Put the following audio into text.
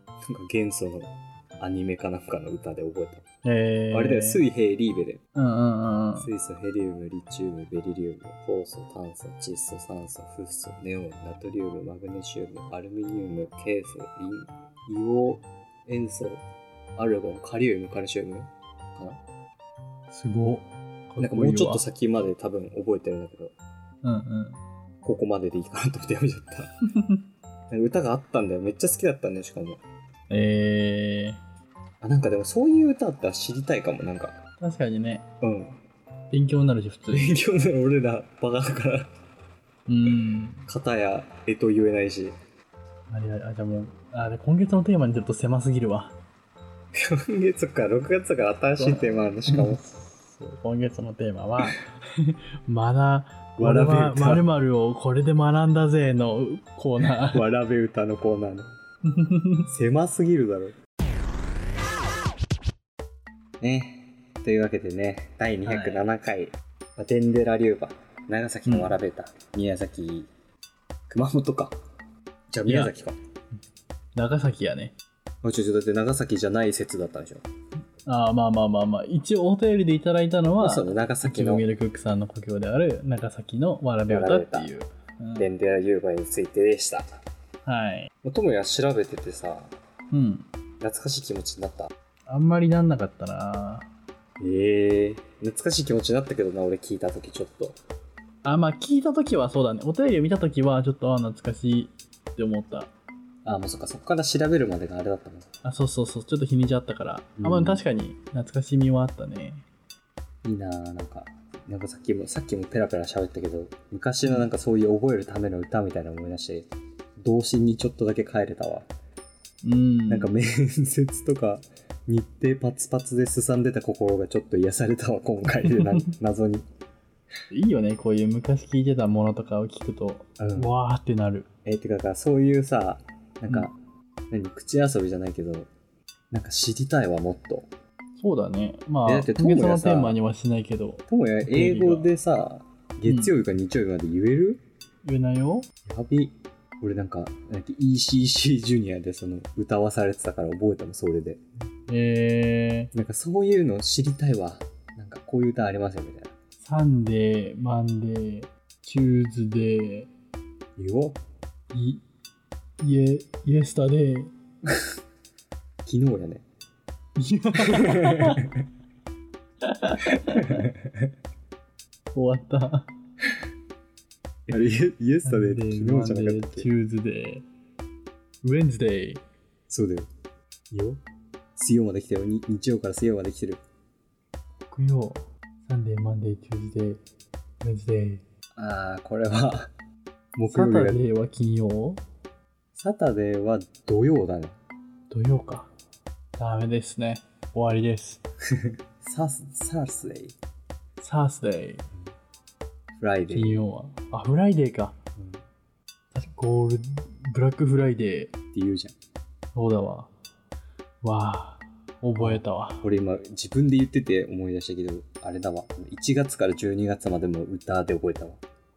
元素のアニメかなんかの歌で覚ええー、た、あれだよ水平リーベでうんうんうんうん水素ヘリウムリチウムベリリウムホウ素炭素窒素酸素フッ素ネオンナトリウムマグネシウムアルミニウムケイ素イン硫黄塩素アルゴンカリウムカルシウムかすごっななんかっこもいいうちょっわと先まで多分覚えてるんだけどうんうんここまででいいかなと思ってやめちゃった。 なんか歌があったんだよ。めっちゃ好きだったんだよ、しかも。えあ、なんかでもそういう歌あったら知りたいかも、なんか。ー、確かにねうん。勉強になるし普通に勉強なら俺らバカだから、うん型や絵と言えないし。 あれあれあじゃあもうあれ今月のテーマにすると狭すぎるわ今月か、6月から新しいテーマあるの、しかも。そう今月のテーマは「まだわ俺らべは歌〇〇をこれで学んだぜ」のコー ナーわらべ歌のコーナーの。狭すぎるだろ。ね。というわけでね、第207回、デンデラリューバ、長崎のわらべ歌、宮崎、熊本か。じゃあ宮崎か。長崎やねあ、ちょちょ、だって長崎じゃない説だったんでしょ。あーまあまあまあまあ一応お便りでいただいたのまあ、はそうね、長さっき崎ののミルクックさんの故郷である長崎のわらべ歌っていう、うんデンデラユーバについてでした。はいともや調べててさ、うん懐かしい気持ちになった。あんまりなんなかったなええ懐かしい気持ちになったけどな、俺聞いたときちょっと。あまあ聞いた時はそうだねお便りを見た時はちょっとあ懐かしいって思ったあ、もうそっか、そっから調べるまでがあれだったもん。あそうそうそうちょっと日にちあったから、あまうあん確かに懐かしみはあったねいいなぁ、なんか。なんかさっきも、さっきもペラペラ喋ったけど、昔のなんかそういう覚えるための歌みたいなの思い出して、童心にちょっとだけ帰れたわ。うんなんか面接とか日程パツパツですさんでた心がちょっと癒されたわ今回でな謎に、いいよねこういう昔聞いてたものとかを聞くと、うんわーってなるえーてかだからそういうさなんか、何口遊びじゃないけどなんか知りたいわもっとそうだねまあ今えだって月友也さのテーマにはしないけどともや英語でさリーが月曜日か日曜日まで言える、言えないよやび俺なんかなんか ECC ジュニアでその歌わされてたから覚えたもんそれでえなんかそういうの知りたいわなんかこういう歌ありますよみたいなー、サンデーマンデーチューズデー言おうイイエイエスタデー 昨日や ね終わったあれ、イエイエスタデサンーってデー昨日じゃなかったマンっデーけチューズデーウェンズデーそうだよ。いいよ。水曜まで来たよ。に日曜から水曜まで来てる。木曜サンデーマンデーチューズデーウェンズデーあー、これは、 木サ曜タ日デが。ーは金曜サタデーは土曜だね。土曜か。ダメですね。終わりです。サース、サースデイ。サースデイ、フライデー。金曜は。あ、フライデーか。うんっ確かゴール、ブラックフライデー、て言うじゃん。そうだわ。わあ、覚えたわ。これ今自分で言ってて思い出したけどあれだわ1月から12月までも歌で覚えたわ